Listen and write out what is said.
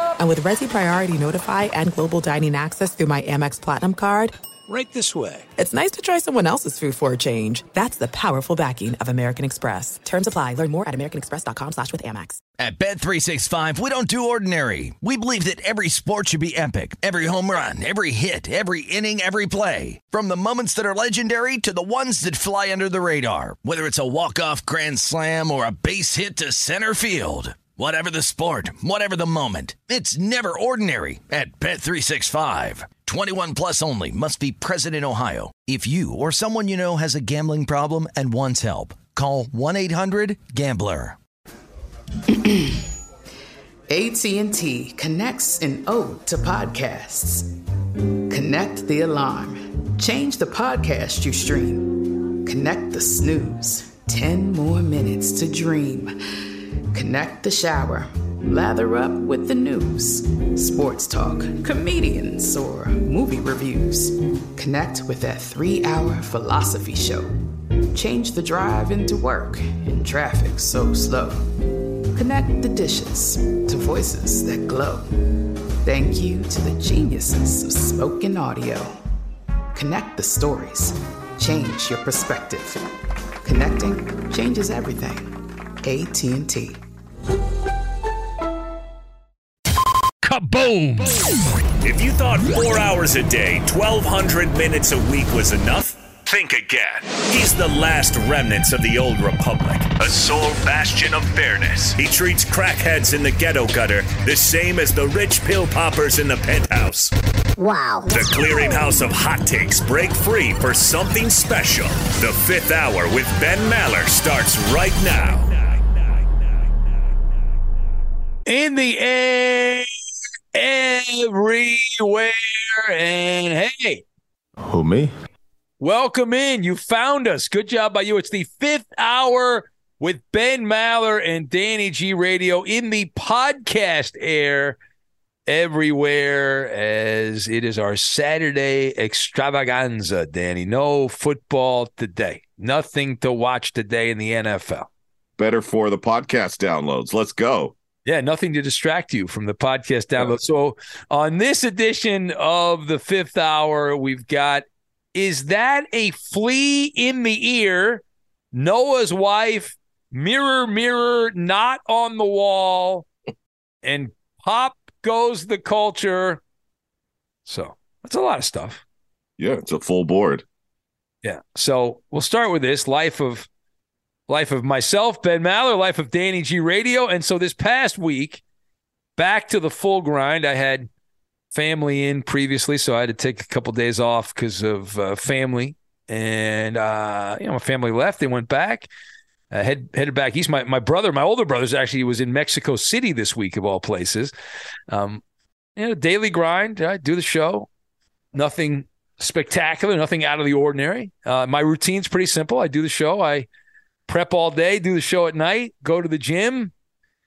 And with Resy Priority Notify and Global Dining Access through my Amex Platinum card, Right this way. It's nice to try someone else's food for a change. That's the powerful backing of American Express. Terms apply. Learn more at americanexpress.com slash with Amex. At Bet365, we don't do ordinary. We believe that every sport should be epic. Every home run, every hit, every inning, every play. From the moments that are legendary to the ones that fly under the radar. Whether it's a walk-off grand slam or a base hit to center field. Whatever the sport, whatever the moment, it's never ordinary at Bet365. 21 plus only must be present in Ohio. If you or someone you know has a gambling problem and wants help, call 1-800-GAMBLER. AT&T connects an ode to podcasts. Connect the alarm. Change the podcast you stream. Connect the snooze. 10 more minutes to dream. Connect the shower. Lather up with the news, sports talk, comedians, or movie reviews. Connect with that three hour philosophy show. Change the drive into work in traffic so slow. Connect the dishes to voices that glow. Thank you to the geniuses of spoken audio. Connect the stories. Change your perspective. Connecting changes everything. AT&T. Kaboom! If you thought four hours a day, 1,200 minutes a week was enough, think again. He's the last remnants of the old republic, a sole bastion of fairness. He treats crackheads in the ghetto gutter the same as the rich pill poppers in the penthouse. Wow. The clearinghouse of hot takes break free for something special. The fifth hour with Ben Maller starts right now. In the air, everywhere, and hey, Who me? welcome in. You found us. Good job by you. It's the fifth hour with Ben Maller and Danny G Radio in the podcast air everywhere as it is our Saturday extravaganza, Danny. No football today. Nothing to watch today in the NFL. Better for the podcast downloads. Let's go. Yeah, nothing to distract you from the podcast download. So, on this edition of the fifth hour, we've got Is that a flea in the ear? Noah's wife, mirror, mirror, not on the wall, and pop goes the culture. So, that's a lot of stuff. Yeah, it's a full board. Yeah. So, we'll start with this life of life of myself, Ben Maller, life of Danny G Radio. And so this past week, back to the full grind. I had family in previously, so I had to take a couple days off because of uh, family. And uh, you know, my family left. They went back. Uh, head, headed back east. My my brother, my older brother's actually was in Mexico City this week of all places. Um, you know, daily grind. I do the show. Nothing spectacular. Nothing out of the ordinary. Uh, my routine's pretty simple. I do the show. I prep all day, do the show at night, go to the gym,